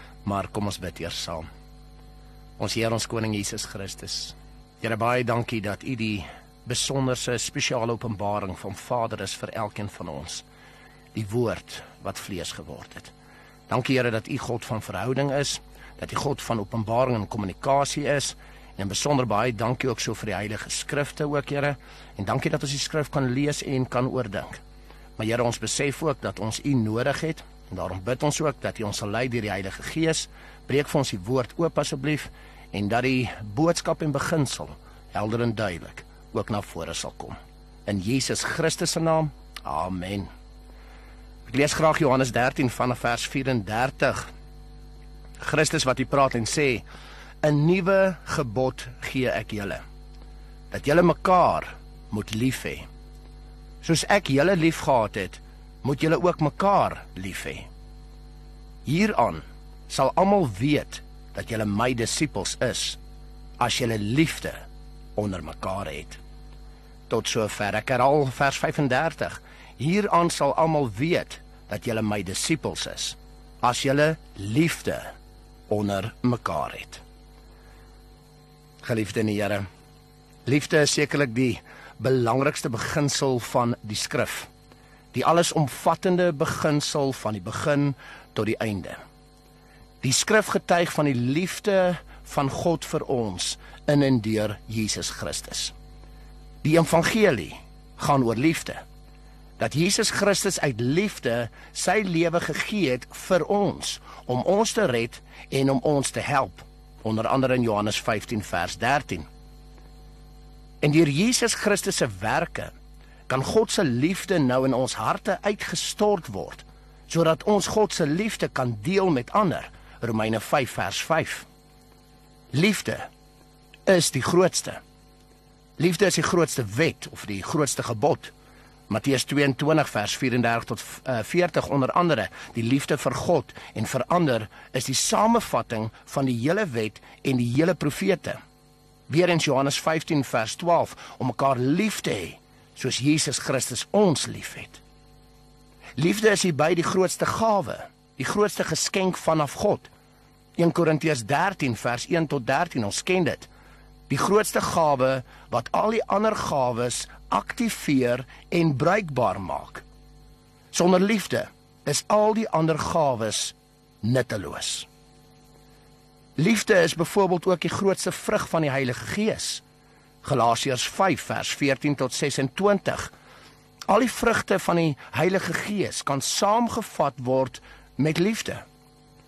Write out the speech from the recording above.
Maar kom ons bid eers saam. Ons Here ons koning Jesus Christus. Here baie dankie dat U die besonderse spesiale openbaring van Vader is vir elkeen van ons. Die woord wat vlees geword het. Dankie Here dat U God van verhouding is, dat U God van openbaring en kommunikasie is. En in besonder baie dankie ook so vir die heilige skrifte ook Here. En dankie dat ons die skrif kan lees en kan oordink. Maar Here ons besef ook dat ons U nodig het en daarom bid ons ook dat U ons sal lei deur die Heilige Gees. Breek vir ons die woord oop asseblief en dat die boodskap en beginsel helder en duidelik ook na vore sal kom. In Jesus Christus se naam. Amen. Ek lees graag Johannes 13 vanaf vers 34. Christus wat hier praat en sê: "’n Nuwe gebod gee ek julle, dat julle mekaar moet lief hê. Soos ek julle liefgehad het, moet julle ook mekaar lief hê. Hieraan sal almal weet dat julle my disippels is, as julle liefde onder mekaar het." Tot sover ek herhaal vers 35. Hieraan sal almal weet dat julle my disippels is, as julle liefde onder mekaar het. Geliefde in die Here, liefde is sekerlik die belangrikste beginsel van die skrif. Die allesomvattende beginsel van die begin tot die einde. Die skrif getuig van die liefde van God vir ons in en deur Jesus Christus. Die evangelie gaan oor liefde. Dat Jesus Christus uit liefde sy lewe gegee het vir ons om ons te red en om ons te help, onder andere in Johannes 15 vers 13. En deur Jesus Christus se werke kan God se liefde nou in ons harte uitgestort word sodat ons God se liefde kan deel met ander. Romeine 5 vers 5. Liefde is die grootste. Liefde is die grootste wet of die grootste gebod. Matteus 22 vers 34 tot uh, 40 onder andere, die liefde vir God en vir ander is die samevatting van die hele wet en die hele profete. Weer in Johannes 15 vers 12 om mekaar lief te hê soos Jesus Christus ons liefhet. Liefde is hierby die grootste gawe, die grootste geskenk vanaf God. 1 Korintiërs 13 vers 1 tot 13 ons ken dit. Die grootste gawe wat al die ander gawes aktiveer en bruikbaar maak. Sonder liefde is al die ander gawes nutteloos. Liefde is byvoorbeeld ook die grootste vrug van die Heilige Gees. Galasiërs 5 vers 14 tot 26. Al die vrugte van die Heilige Gees kan saamgevat word met liefde.